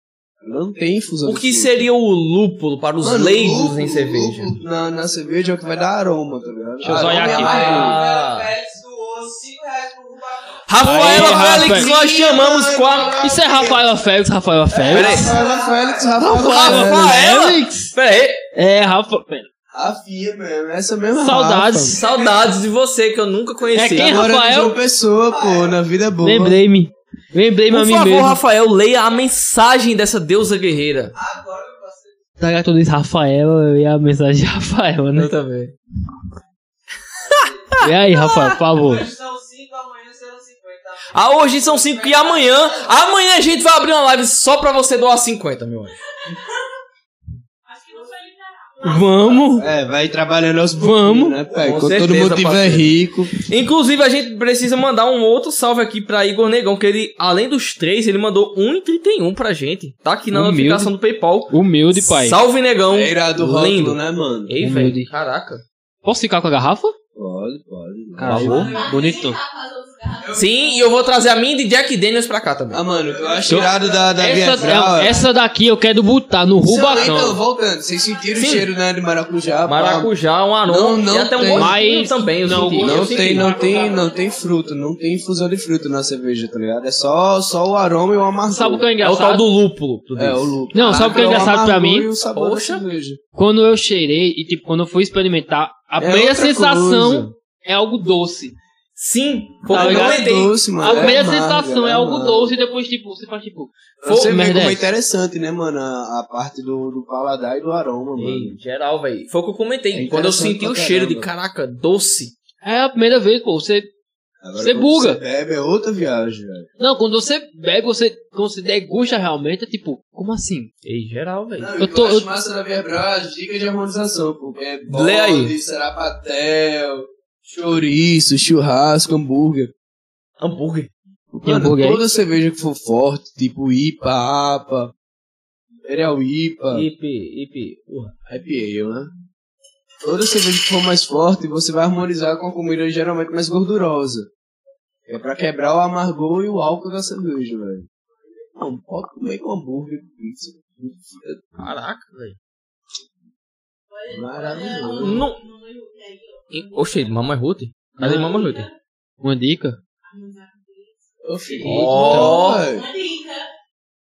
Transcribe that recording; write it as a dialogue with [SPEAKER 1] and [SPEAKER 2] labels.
[SPEAKER 1] Ela não tem infusão
[SPEAKER 2] O
[SPEAKER 1] de
[SPEAKER 2] que
[SPEAKER 1] fruta.
[SPEAKER 2] seria o lúpulo para os
[SPEAKER 1] tá Mano,
[SPEAKER 2] leigos
[SPEAKER 1] lúpulo-
[SPEAKER 2] em cerveja?
[SPEAKER 1] lúpulo Na, na cerveja é o que vai dar aroma, tá ligado?
[SPEAKER 3] Deixa eu
[SPEAKER 1] Aroma
[SPEAKER 3] zoiar
[SPEAKER 1] e
[SPEAKER 3] aqui.
[SPEAKER 1] amarelo.
[SPEAKER 2] Ah.
[SPEAKER 4] Vera Félix doou 5 reais pro Rubacão.
[SPEAKER 2] Rafaela
[SPEAKER 3] Aí,
[SPEAKER 2] Félix,
[SPEAKER 3] Rafa.
[SPEAKER 2] nós chamamos quatro.
[SPEAKER 3] Isso é Rafaela Félix, Rafaela
[SPEAKER 2] Peraí.
[SPEAKER 3] Félix.
[SPEAKER 1] Rafaela Félix, Rafaela
[SPEAKER 2] Rafaela
[SPEAKER 1] Félix.
[SPEAKER 2] Félix? Peraí,
[SPEAKER 3] É, Rafa. pera.
[SPEAKER 1] A FIA mesmo, essa mesma
[SPEAKER 3] Saudades.
[SPEAKER 2] saudades de você que eu nunca
[SPEAKER 3] É
[SPEAKER 2] conheci.
[SPEAKER 3] quem,
[SPEAKER 1] Rafa. Agora é de
[SPEAKER 3] Rafael?
[SPEAKER 1] João Pessoa, pô, na vida é boa.
[SPEAKER 3] Lembrei-me. Lembrei-me a
[SPEAKER 2] Por
[SPEAKER 3] mim
[SPEAKER 2] favor,
[SPEAKER 3] mesmo. Ah,
[SPEAKER 2] Rafael, leia a mensagem dessa deusa guerreira.
[SPEAKER 4] Agora eu posso ter
[SPEAKER 3] Da gata diz Rafael e a mensagem de Rafael, né?
[SPEAKER 2] também.
[SPEAKER 3] E aí, Rafael, por favor.
[SPEAKER 4] Hoje são 5, amanhã serão 50.
[SPEAKER 2] Ah, hoje são 5 e amanhã, amanhã a gente vai abrir uma live só pra você doar 50, meu anjo.
[SPEAKER 5] Acho que não foi liberado.
[SPEAKER 3] Vamos.
[SPEAKER 1] É, vai trabalhando aos
[SPEAKER 3] Vamos.
[SPEAKER 1] pouquinhos, né, pai?
[SPEAKER 2] Com
[SPEAKER 1] Quando todo
[SPEAKER 2] certeza,
[SPEAKER 1] mundo tiver
[SPEAKER 2] parceiro. Então,
[SPEAKER 1] rico.
[SPEAKER 2] Inclusive, a gente precisa mandar um outro salve aqui pra Igor Negão, que ele, além dos três, ele mandou 1,31 pra gente. Tá aqui na
[SPEAKER 3] Humilde.
[SPEAKER 2] notificação do PayPal.
[SPEAKER 3] Humilde, pai.
[SPEAKER 2] Salve, Negão.
[SPEAKER 1] É irado o
[SPEAKER 2] lindo.
[SPEAKER 1] rótulo, né, mano?
[SPEAKER 2] Ei,
[SPEAKER 3] Humilde.
[SPEAKER 2] velho. Caraca.
[SPEAKER 3] Posso ficar com a garrafa?
[SPEAKER 1] Pode, pode.
[SPEAKER 2] Ah,
[SPEAKER 3] Por favor. Bonito.
[SPEAKER 2] Sim, e eu vou trazer a minha de Jack Daniels pra cá também.
[SPEAKER 1] Ah, mano, eu acho
[SPEAKER 3] Seu-
[SPEAKER 1] irado da, da
[SPEAKER 2] é
[SPEAKER 1] Vietral.
[SPEAKER 3] Essa, essa daqui eu quero botar no
[SPEAKER 1] Então,
[SPEAKER 3] Rubacão.
[SPEAKER 1] voltando, vocês sentiram
[SPEAKER 2] Sim.
[SPEAKER 1] o cheiro, né, de maracujá? pá?
[SPEAKER 2] Maracujá, um aroma
[SPEAKER 1] Não, não
[SPEAKER 2] e até um
[SPEAKER 1] tem.
[SPEAKER 2] gostinho
[SPEAKER 3] Mas-
[SPEAKER 2] também. Eu
[SPEAKER 3] não,
[SPEAKER 2] senti, eu
[SPEAKER 1] Não
[SPEAKER 2] senti.
[SPEAKER 1] tem, não tem, não tem fruto, não tem infusão de fruto na cerveja, tá ligado? É só, só o aroma e o amargor.
[SPEAKER 3] Sabe o que é
[SPEAKER 2] É o tal
[SPEAKER 3] engraçado?
[SPEAKER 2] do lúpulo. tu
[SPEAKER 1] É,
[SPEAKER 2] diz.
[SPEAKER 1] o lucro.
[SPEAKER 3] Não, sabe o que é
[SPEAKER 1] Ah,
[SPEAKER 3] engraçado pra
[SPEAKER 1] amargor
[SPEAKER 3] mim?
[SPEAKER 1] e o sabor da
[SPEAKER 2] Poxa.
[SPEAKER 1] cerveja.
[SPEAKER 3] Quando eu cheirei e, tipo, quando eu fui experimentar, a
[SPEAKER 1] É
[SPEAKER 3] primeira
[SPEAKER 1] outra
[SPEAKER 3] sensação
[SPEAKER 1] coisa.
[SPEAKER 3] é algo doce.
[SPEAKER 2] Sim, porque
[SPEAKER 3] Tá
[SPEAKER 2] eu
[SPEAKER 3] ligado?
[SPEAKER 2] não
[SPEAKER 1] é
[SPEAKER 2] tentei.
[SPEAKER 1] doce, mano.
[SPEAKER 3] A primeira
[SPEAKER 1] amargo,
[SPEAKER 3] sensação é algo
[SPEAKER 1] amargo.
[SPEAKER 3] doce e depois, tipo, você faz, tipo...
[SPEAKER 1] Pra Você
[SPEAKER 3] Pô,
[SPEAKER 1] vê
[SPEAKER 3] merda
[SPEAKER 1] como é
[SPEAKER 3] é.
[SPEAKER 1] interessante, né, mano? A, a parte do, do paladar e do aroma, mano.
[SPEAKER 2] Ei, geral, velho. Foi o que eu comentei.
[SPEAKER 1] É
[SPEAKER 2] Quando eu
[SPEAKER 1] interessante
[SPEAKER 2] senti
[SPEAKER 1] pra
[SPEAKER 2] o cheiro de
[SPEAKER 1] caramba.
[SPEAKER 2] caraca, doce.
[SPEAKER 3] É a primeira vez, pô. Você...
[SPEAKER 1] Agora,
[SPEAKER 3] Você
[SPEAKER 1] quando
[SPEAKER 3] buga.
[SPEAKER 1] Você bebe, é outra viagem, velho.
[SPEAKER 3] Não, quando você bebe, você... Quando você degusta realmente, é tipo... Como assim?
[SPEAKER 2] Ei, geral, velho.
[SPEAKER 3] Eu tô- eu-
[SPEAKER 1] massa da Verbral, dica de harmonização, porque é
[SPEAKER 2] Lê aí.
[SPEAKER 1] bode, sarapatel, chouriço, churrasco, hambúrguer.
[SPEAKER 2] Hambúrguer.
[SPEAKER 3] E
[SPEAKER 1] Mano,
[SPEAKER 3] hambúrguer aí?
[SPEAKER 1] toda cerveja que for forte, tipo IPA, APA, Imperial IPA,
[SPEAKER 2] Ipi, ipi. Urra.
[SPEAKER 1] IPA, né? Toda cerveja que for mais forte, você vai harmonizar com a comida geralmente mais gordurosa. É pra quebrar o amargor e o álcool da cerveja, velho. Não, pode comer com hambúrguer, pizza.
[SPEAKER 2] Caraca, velho.
[SPEAKER 1] Maravilhoso.
[SPEAKER 2] Não.
[SPEAKER 5] é
[SPEAKER 2] E- Oxe, Mamãe Ruth? Cadê
[SPEAKER 3] Não.
[SPEAKER 1] Hum.
[SPEAKER 2] Mamãe Ruth?
[SPEAKER 3] Uma dica?
[SPEAKER 1] Eu fico.
[SPEAKER 2] Ó.
[SPEAKER 3] É.
[SPEAKER 1] Então, velho.
[SPEAKER 5] Uma dica.